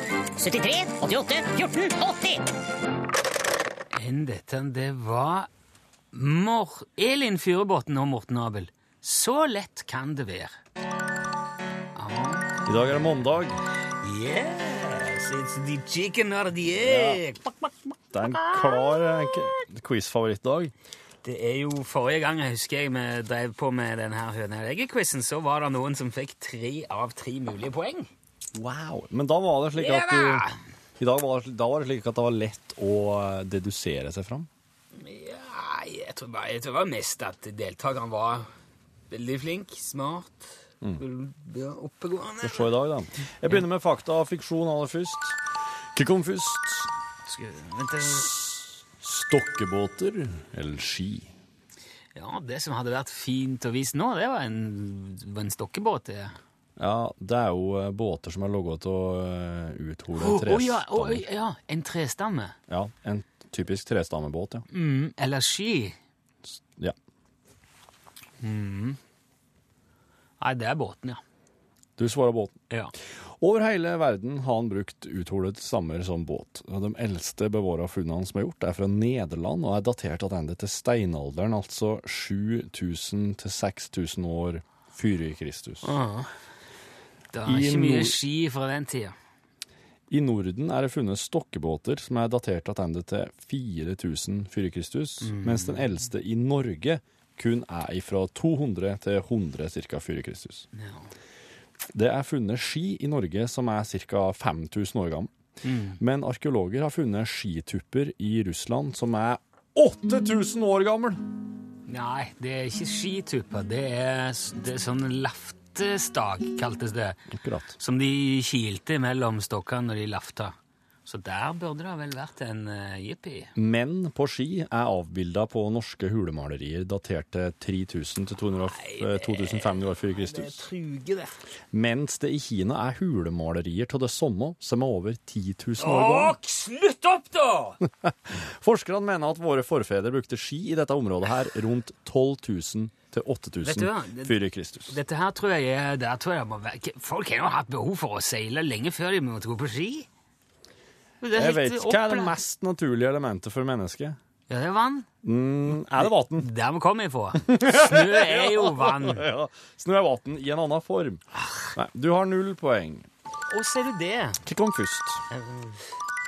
73, 88, 14, 80 enn dette. Det var Mor Elin Fyrebotn og Morten Abel. Så lett kan det være. I dag er det mandag. Yes, it's the chicken or the egg. Det er en klar eh, k- quiz-favorittdag. Det er jo forrige gang jeg husker jeg vi drev på med denne her høne- og egget-quizen, så var det noen som fikk tre av tre mulige poeng. Wow. Men da var det slik Ja at da! du I dag var det, da var det slik at det var lett å eh, dedusere seg fram. Nei, jeg tror, bare, jeg tror bare mest at deltakeren var veldig flink, smart, Mm. ja, oppegående. Så i dag, da. Jeg begynner med fakta og fiksjon aller først. Kikkom først. Skal- Vent, jeg- Stokkebåter eller ski? Ja, det som hadde vært fint å vise nå, det var en, var en stokkebåt. det. Ja, det er jo eh, båter som er logget av uh, uthola Å å, ja, å, trestamme. ja, en trestamme. Ja, en typisk trestammebåt, ja. Mm, eller ski. ja. Nei, det er båten, ja. Du svarer båten. ja. Over hele verden har han brukt utholet stammer som båt. Og De eldste bevara funnene som er gjort, er fra Nederland og er datert tilbake til steinalderen, altså 7000 til 6000 år før Kristus. Det I er ikke mye nord- ski fra den tida. I Norden er det funnet stokkebåter som er datert tilbake til 4000 før Kristus, mens den eldste i Norge kun er fra 200 til 100 ca. før Kristus. Ja. Det er funnet ski i Norge som er ca. 5000 år gammel. Men arkeologer har funnet skitupper i Russland som er 8000 år gammel! Nei, det er ikke skitupper. Det er, s- det er sånn laftestag, kaltes det. Akkurat. Som de kilte mellom stokkene når de lafta. Så der burde det vel vært en uh, jippi. Menn på ski er avbilda på norske hulemalerier datert til 3000 til 200 2500 år før Kristus. truger, det. Mens det i Kina er hulemalerier av det samme som er over 10 000 år gamle. Og slutt opp, da! Forskerne mener at våre forfedre brukte ski i dette området her rundt 12 000 til Vet du hva? 8000 Det- før Kristus. Dette her tror jeg er der tror jeg det må være. Folk har jo hatt behov for å seile lenge før de måtte gå på ski. Det er Jeg helt vet ikke hva er det opplagt. mest naturlige elementet for mennesket. Ja, det er vann. Mm, er det vann? Der vi kommer ifra. Snø er jo vann. Ja, Snø er vann i en annen form. Nei, du har null poeng. Å, ser du det? Hva kom først? Ehm.